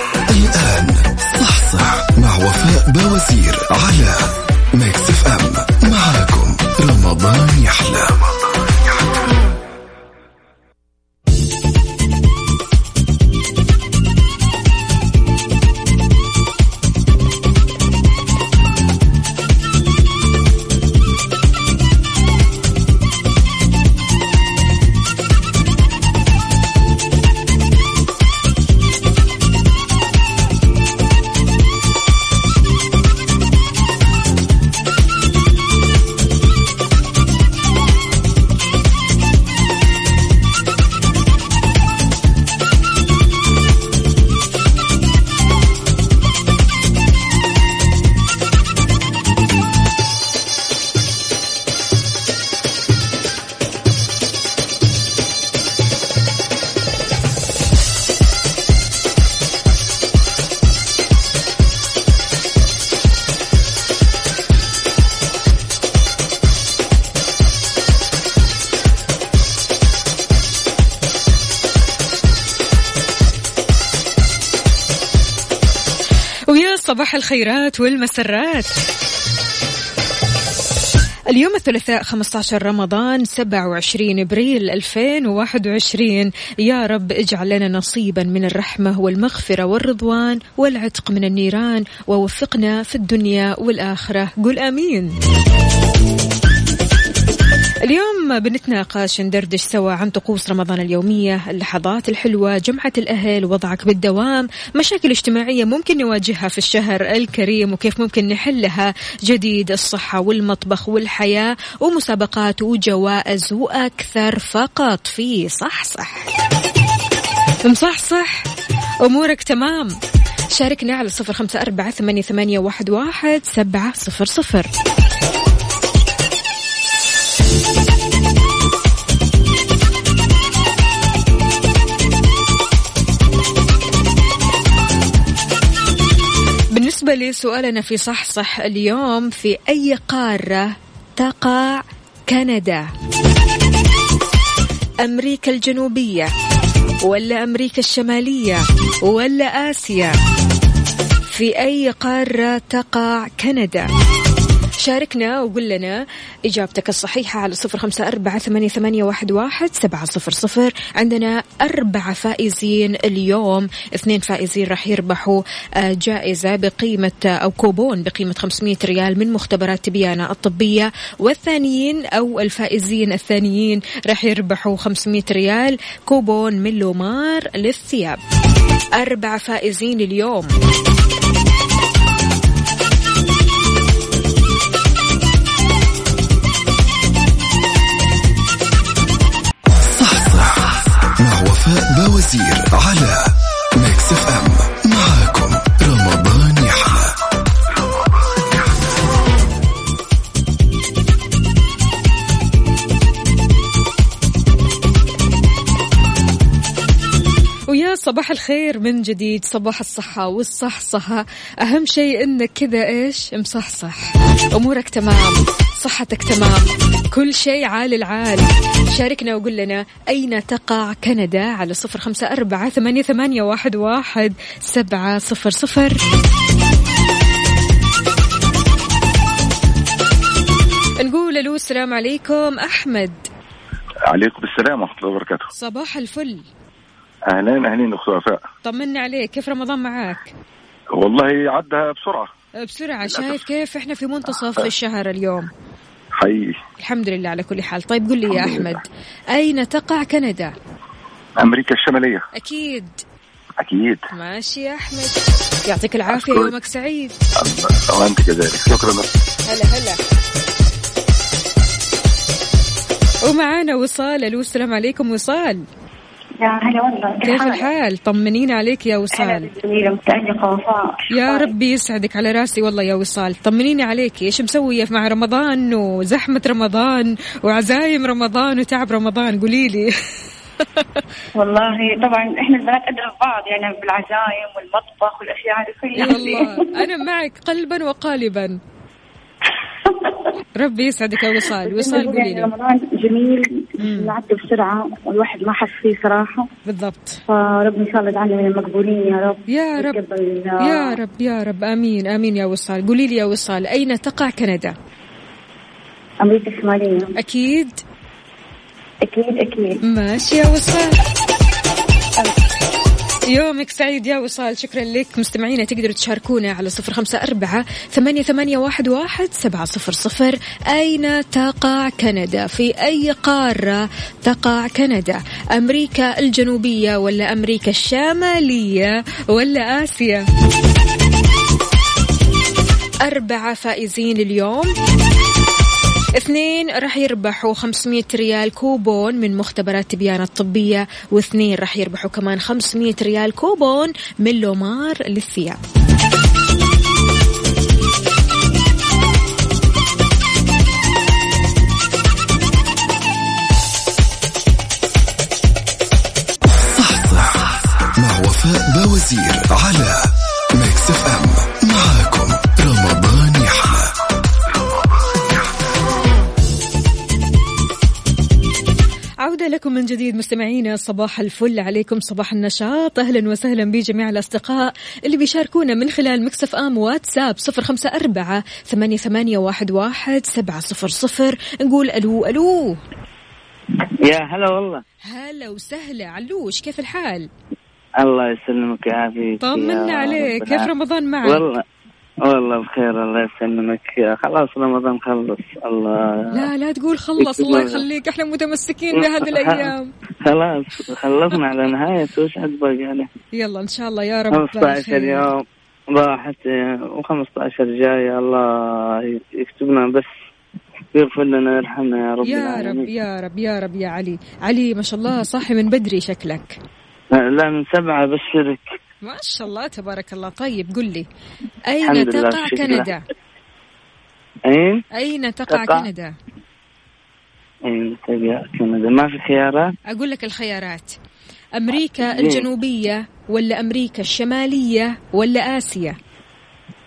الآن صحصح مع وفاء باوزير على ميكس إف إم. معاكم رمضان الخيرات والمسرات. اليوم الثلاثاء 15 رمضان 27 إبريل 2021 يا رب اجعل لنا نصيبا من الرحمة والمغفرة والرضوان والعتق من النيران ووفقنا في الدنيا والآخرة. قل آمين. اليوم بنتناقش ندردش سوا عن طقوس رمضان اليومية اللحظات الحلوة جمعة الأهل وضعك بالدوام مشاكل اجتماعية ممكن نواجهها في الشهر الكريم وكيف ممكن نحلها جديد الصحة والمطبخ والحياة ومسابقات وجوائز وأكثر فقط في صح صح مصحصح أمورك تمام. شاركنا على صفر خمسة أربعة ثمانية واحد سبعة صفر صفر. بالنسبة لسؤالنا في صح صح اليوم في أي قارة تقع كندا؟ أمريكا الجنوبية ولا أمريكا الشمالية ولا آسيا؟ في أي قارة تقع كندا؟ شاركنا وقول لنا إجابتك الصحيحة على صفر خمسة أربعة ثمانية, واحد, واحد سبعة صفر صفر. عندنا أربعة فائزين اليوم. اثنين فائزين راح يربحوا آه، جائزة بقيمة أو كوبون بقيمة 500 ريال من مختبرات تبيانة الطبية. والثانيين أو الفائزين الثانيين راح يربحوا 500 ريال كوبون من لومار للثياب. أربعة فائزين اليوم. وفاء بوزير على صباح الخير من جديد صباح الصحة والصحصحة. أهم شيء إنك كذا إيش؟ مصحصح. أمورك تمام صحتك تمام كل شيء عال العال. شاركنا وقول لنا أين تقع كندا؟ على صفر خمسة أربعة ثمانية, ثمانية واحد, واحد سبعة صفر صفر. نقول ألو السلام عليكم. أحمد. عليكم السلام ورحمة الله وبركاته. صباح الفل. أهلين أهلين أخت وفاء. طمنا عليك كيف رمضان معاك؟ والله عدها بسرعة. بسرعة شايف كيف إحنا في منتصف الشهر اليوم؟ حقيقي الحمد لله على كل حال. طيب قل لي يا أحمد أين تقع كندا؟ أمريكا الشمالية. أكيد. أكيد. ماشي يا أحمد. يعطيك العافية يومك سعيد. وأنت كذلك. شكرا. هلا هلا. ومعانا وصال ألو السلام عليكم وصال. يا هلا والله. كيف الحال؟ طمنينا عليك يا وصال. جميلة متألقة وفاء. يا ربي يسعدك على راسي والله يا وصال. طمنيني عليك إيش مسوية مع رمضان؟ وزحمة رمضان وعزايم رمضان وتعب رمضان. قولي لي. والله طبعا إحنا البنات أدرى بعض يعني بالعزايم والمطبخ والأشياء هذه كلها. والله أنا معك قلبا وقالبا. ربي يسعدك يا وصال. وصال قولي لي. رمضان جميل نعدي بسرعة والواحد ما حس فيه صراحة. بالضبط. فرب إن شاء الله يجعلنا من المقبولين يا رب. يا رب. يا رب يا رب. آمين آمين يا وصال. قولي لي يا وصال أين تقع كندا؟ أمريكا الشمالية. أكيد. أكيد أكيد. ماشي يا وصال. يومك سعيد يا وصال. شكرا لك. مستمعينا تقدروا تشاركونا على صفر خمسة أربعة ثمانية, ثمانية واحد, واحد سبعة صفر صفر. أين تقع كندا؟ في أي قارة تقع كندا؟ أمريكا الجنوبية ولا أمريكا الشمالية ولا آسيا؟ أربعة فائزين اليوم. اثنين راح يربحوا 500 ريال كوبون من مختبرات تبيان الطبية واثنين راح يربحوا كمان 500 ريال كوبون من لومار للثياب. مستمعينا صباح الفل عليكم صباح النشاط. أهلا وسهلا بجميع الأصدقاء اللي بيشاركونا من خلال مكسف آم واتساب صفر خمسة أربعة ثمانية, ثمانية واحد, واحد سبعة صفر صفر. نقول ألو ألو. يا هلا والله. هلا وسهلا. علوش كيف الحال؟ الله يسلمك ويعافيك طمنا عليك. كيف رمضان معك؟ والله والله بخير الله يسلمك. خلاص رمضان خلص. الله لا لا تقول خلص الله يخليك. إحنا متمسكين بهذه الأيام. خلاص خلصنا على نهاية. وش عاد باقي عليه؟ يلا إن شاء الله يا رب 15 يوم. راحت و15 جاية الله يكتبنا بس يغفر لنا ويرحمنا يا رب يا. رب يا رب يا رب يا علي. علي ما شاء الله صاحي من بدري شكلك. لا من سبعة بشرك. ما شاء الله تبارك الله. طيب قل لي. أين تقع كندا؟ أين؟ أين تقع, تقع. كندا؟ أين تقع كندا؟ ما في خيارات؟ أقول لك الخيارات. أمريكا الجنوبية ولا أمريكا الشمالية ولا آسيا؟